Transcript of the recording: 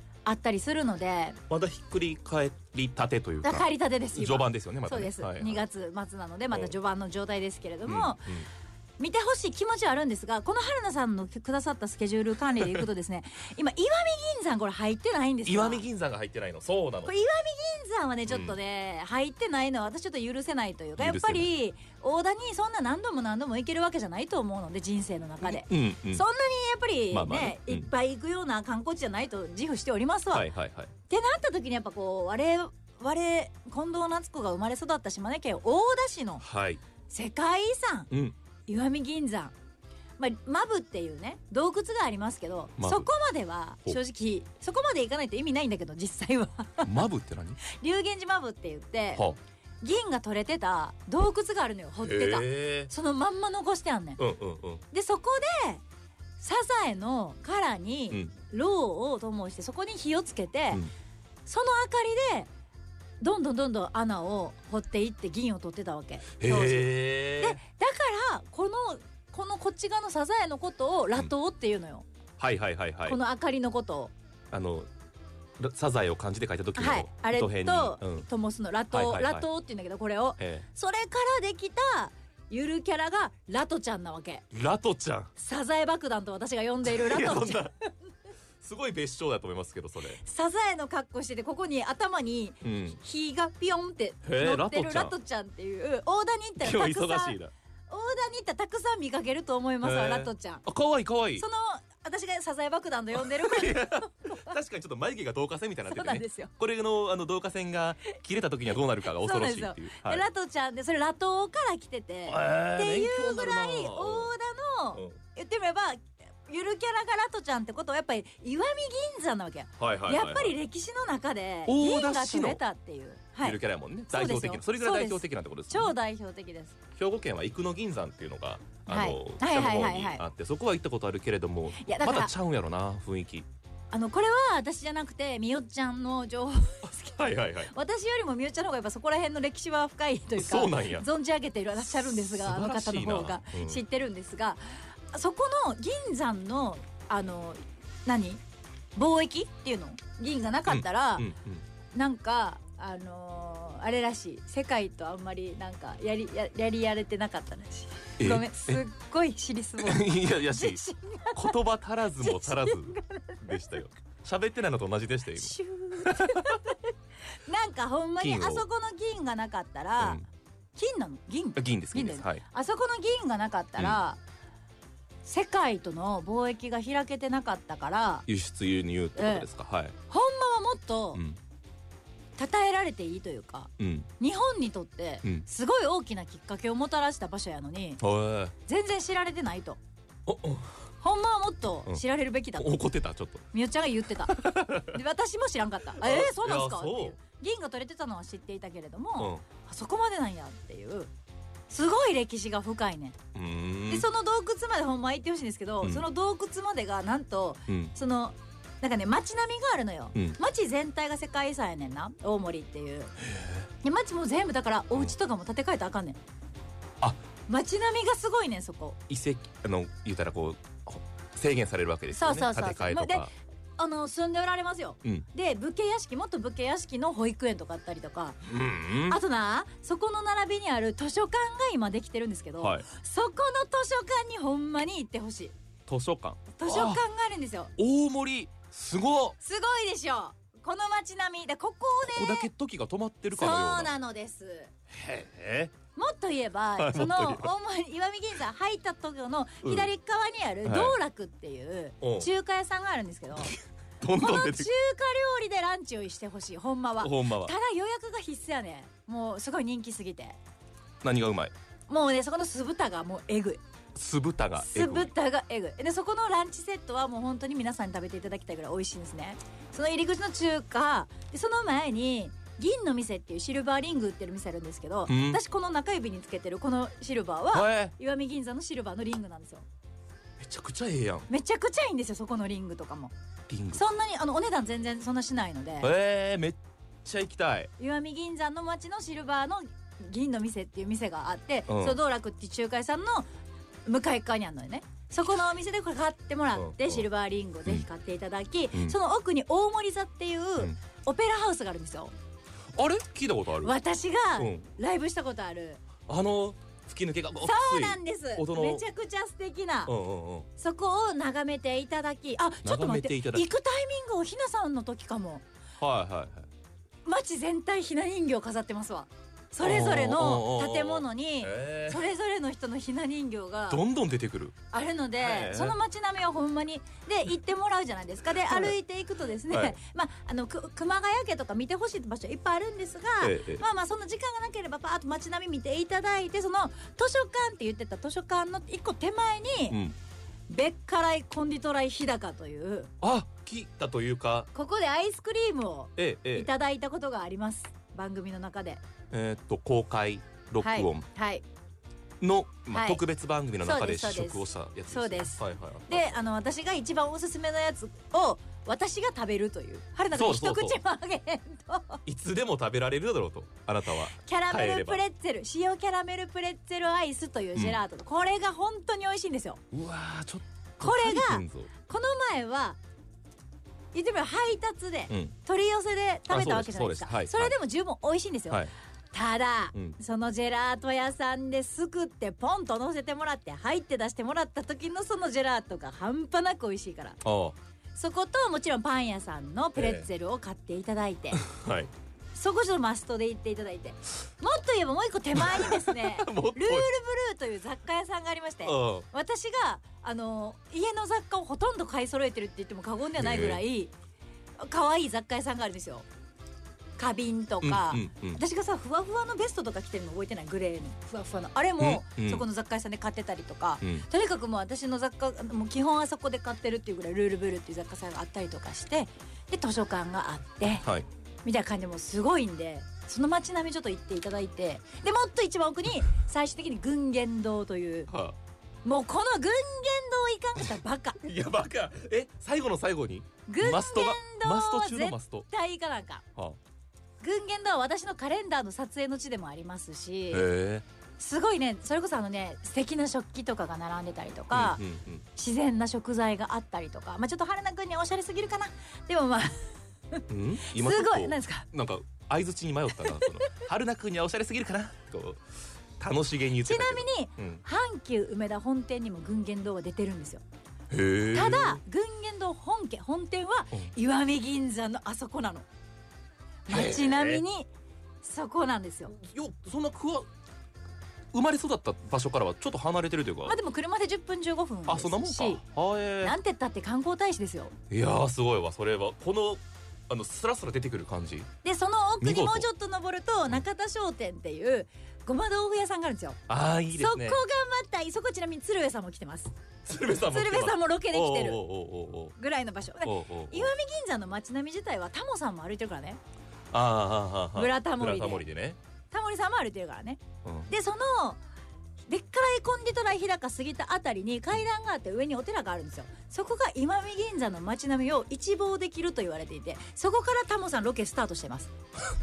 あったりするのでまだひっくり返りたてというか帰りたてです今序盤ですよねまそたうねです、はいはい2月末なのでまだ序盤の状態ですけれどうんも、うん見てほしい気持ちはあるんですがこの春菜さんのくださったスケジュール管理でいくとです ね今石見銀山これ入ってないんですよ石見銀山が入ってないのそうなのこれ銀山はねちょっとね、入ってないのは私ちょっと許せないというかやっ許せぱないり大田にそんな何度も何度も行けるわけじゃないと思うので人生の中で。うんうんそんなにやまっぱあまりあねねうんいっぱい行くような観光地じゃないと自負しておりますわ。はっいはいはいてなった時にやっぱこう我々近藤夏子が生まれ育った島根県大田市のはい世界遺産うん 石見銀山、まあ、マブっていうね洞窟がありますけどマブそこまではほう正直そこまで行かないと意味ないんだけど実際は マブって何龍源寺マブって言っては銀が取れてた洞窟があるのよ掘ってたへえそのまんま残してあんねんうんうんうんでそこでサザエの殻に、うんろうを灯してそこに火をつけて、うんその明かりでどんどんどんどん穴を掘っていって銀を取ってたわけ当時へえだからこのこのこっち側のサザエのことをラトウっていうのよ、はいはいはいはいこの明かりのことをあのらサザエを漢字で書いた時のはいあれ糸と編にうん灯すのラトウ、はいはいはいラトウっていうんだけどこれをえそれからできたゆるキャラがラトちゃんなわけえラトちゃんサザエ爆弾と私が呼んでいるラい やトそんちゃんなすごい別称だと思いますけどそれサザエの格好しててここに頭にうん火がピョンってへえ乗ってるララトトちゃんっていう大田に行 った今ら日たくさ忙んしいな大田に行ったらたくさん見かけると思いますわへえラトちゃんあ可愛い可愛いその私がサザエ爆弾と呼んでるぐらい確かにちょっと眉毛が導火線みたいになってそうてなねんですよこれのあの導火線が切れた時にはどうなるかが恐ろしいっていうでラトちゃんでそれラトウから来ててっていうぐらい大田の言ってみればゆるキャラがラトちゃんってことはやっぱり石見銀山なわけよはいはいはいやはいっぱり歴史の中で銀大田が市取のれたっていうはゆるいキャラやもんねそう代ですよ表的なそれぐらい代表的なってことですよね超代表的です兵庫県は生野銀山っていうのがあの、はい北のはいは方いはいにはいあってそこは行ったことあるけれどもいやだかまらだちゃうんやろな雰 囲気あのこれは私じゃなくてみよちゃんの情報はいはいはい私よりもみよちゃんの方がやっぱそこら辺の歴史は深いというかそうなんや存じ上げていらっしゃるんですがあ素の晴らし方いなの方がうん知ってるんですが、そこの銀山のあの何貿易っていうの銀がなかったら、うんうんなんかあのーあれらしい世界とあんまりなんかやりややりやれてなかったらしいえごめんすっごい知りすぼういやいやし自信が言葉足らずも足らずでしたよ喋ってないのと同じでしたよシューってなんかほんまに金をあそこの銀がなかった今ら、金なの銀うん銀です銀です銀だはいあそこの銀がなかったら、世界との貿易が開けてなかったから輸出輸入ってことですか、はい、ほんまはもっとうん、称えられていいというかうん日本にとってうんすごい大きなきっかけをもたらした場所やのにおい全然知られてないとおおほんまはもっと知られるべきだと怒ってたちょっとみよちゃんが言ってたで私も知らんか った「えー、そうなんすか?」っいやそうていう銀が取れてたのは知っていたけれどうも、んあそこまでなんやっていうすごい歴史が深いね、うーんでその洞窟までほんまは行ってほしいんですけど、うんその洞窟までがなんとうんそのなんかね街並みがあるのよ、うん街全体が世界遺産やねんな大森っていうで街も全部だからお家とかも建て替えたらあかんねん、あ街並みがすごいねんそこ遺跡あの言うたらこうほ制限されるわけですよねそうそうそう建て替えとかあの住んでおられますようんで武家屋敷もっと武家屋敷の保育園とかあったりとかうんうんあとなそこの並びにある図書館が今できてるんですけど、はいそこの図書館にほんまに行ってほしい図書館図書館があるんですよ大森すごっこすごいでしょこの街並みでここをねこだけ時が止まってるかそうのようななのですへえもっと言えば、はいそのも大っと言森岩見銀山入ったところのうん左側にあるはい道楽っていううん中華屋さんがあるんですけど、どんこどの中華ん出料てくる理でランチをしてほしいほんまはほんまたはだ予約が必須やねもうすごい人気すぎて何がうまいもうねそこの酢豚がもうえぐい酢豚がえ酢ぐい豚がえぐいでそこのランチセットはもう本当に皆さんに食べていただきたいぐらい美味しいんですねその入り口の中華でその前に銀の店っていうシルバーリング売ってる店あるんですけど、うん私この中指につけてるこのシルバーはへえ石見銀座のシルバーのリングなんですよめちゃくちゃええやんめちゃくちゃいいんですよそこのリングとかもリングそんなにあのお値段全然そんなしないのでえー、めっちゃ行きたい石見銀山の町のシルバーの銀の店っていう店があって、うんその道楽っていう中華屋さんの向かい側にあるのよねそこのお店でこれ買ってもらって、うんシルバーリンゴをぜひ買っていただき、うんその奥に大森座っていううんオペラハウスがあるんですよ、あれ聞いたことある私がうんライブしたことある、あの吹き抜けがごっついそうなんですめ音のちゃくちゃ素敵な、うんうんうんそこを眺めていただきあちょっと待って眺めていただき行くタイミングおひなさんの時かもはいはいはい街全体ひな人形飾ってますわそれぞれの建物にえそれぞれの人のひな人形がー、どんどん出てくるあるので、へえその街並みはほんまにで行ってもらうじゃないですかでい歩いていくとですね、はい まああのく熊谷家とか見てほしい場所いっぱいあるんですが、ええええまあまあその時間がなければパーッと街並み見ていただいてその図書館って言ってた図書館の一個手前うに、んベッカライコンディトライ日高というあ聞いたというかここでアイスクリームをえー、いえー、ただいたことがあります番組の中でえーっと公開録はい音はいの、まあはい特別番組の中でそう試ですそうです食をしたやつですそうですはいはいであの私が一番おすすめのやつを私が食べるという春菜がそう一口そうもそうあげへん といつでも食べられるだろうとあなたはキャラメ帰れルばプレッツェル塩キャラメルプレッツェルアイスというジェラート、これが本当に美味しいんですようわーちょっとこれが大変ぞこの前は言ってみれば配達で、うん取り寄せで食べたわけじゃないですかそあそうですそうですはいれでも十分美味しいんですよ、はいただ、うんそのジェラート屋さんですくってポンと乗せてもらって入って出してもらった時のそのジェラートが半端なく美味しいからああそこともちろんパン屋さんのプレッツェルを買っていただいて、はいそこちょっとマストで行っていただい てもっと言えばもう一個手前にですねルールもっとブルーという雑貨屋さんがありましてうん私があの家の雑貨をほとんど買い揃えてるって言っても過言ではないぐらい可愛い雑貨屋さんがあるんですよ花瓶とか、うんうんうん私がさふわふわのベストとか着てるの覚えてないグレーのふわふわのあれも、うんうんそこの雑貨屋さんで買ってたりとか、うんとにかくもう私の雑貨もう基本あそこで買ってるっていうぐらいルールブルーっていう雑貨屋さんがあったりとかしてで図書館があってはいみたいな感じでもうすごいんでその街並みちょっと行っていただいてでもっと一番奥に最終的に群言堂というはもうこの群言堂行かんかったらバカあいやバカえ最後の最後に群言堂 マストがマスはト中のマ絶スト対行かなんかはあ群言堂は私のカレンダーの撮影の地でもありますしへえすごいねそれこそあのね素敵な食器とかが並んでたりとか、うんうん自然な食材があったりとかまあちょっと春菜くんにはおしゃれすぎるかなで もまあすうんうん今ちょっごいとなんですかなんか相槌に迷ったなそ の春菜くんにはおしゃれすぎるかなと楽しげに言っちてたなけみどにうん阪急梅田本店にも群言堂は出てるんですよへえただ群言堂本家本店はう石見銀山のあそこなのへえ街並みにそこなんですよよそんなくわ生まれ育った場所からはちょっと離れてるというか、まあでも車で10分15分あそんなもでんすかしはえなんて言ったって観光大使ですよいやーすごいわそれはこのあのスラスラ出てくる感じでその奥見に事もうちょっと登ると中田商店っていうごま豆腐屋さんがあるんですよああいいですねそこがまたそこちなみに鶴瓶さんも来てます鶴瓶さんも来て鶴ます瓶さんもロケで来てるおうおうおうおうおうぐらいの場所でおうおうおう岩見銀山の街並み自体はタモさんも歩いてるからねああああああブラタモリでブラタモリでね、タモリさんも歩いてるからねうんでそのでっからいコンディトラ日高過ぎたあたりに階段があって上にお寺があるんですよそこが今見銀座の街並みを一望できると言われていてそこからタモさんロケスタートしてます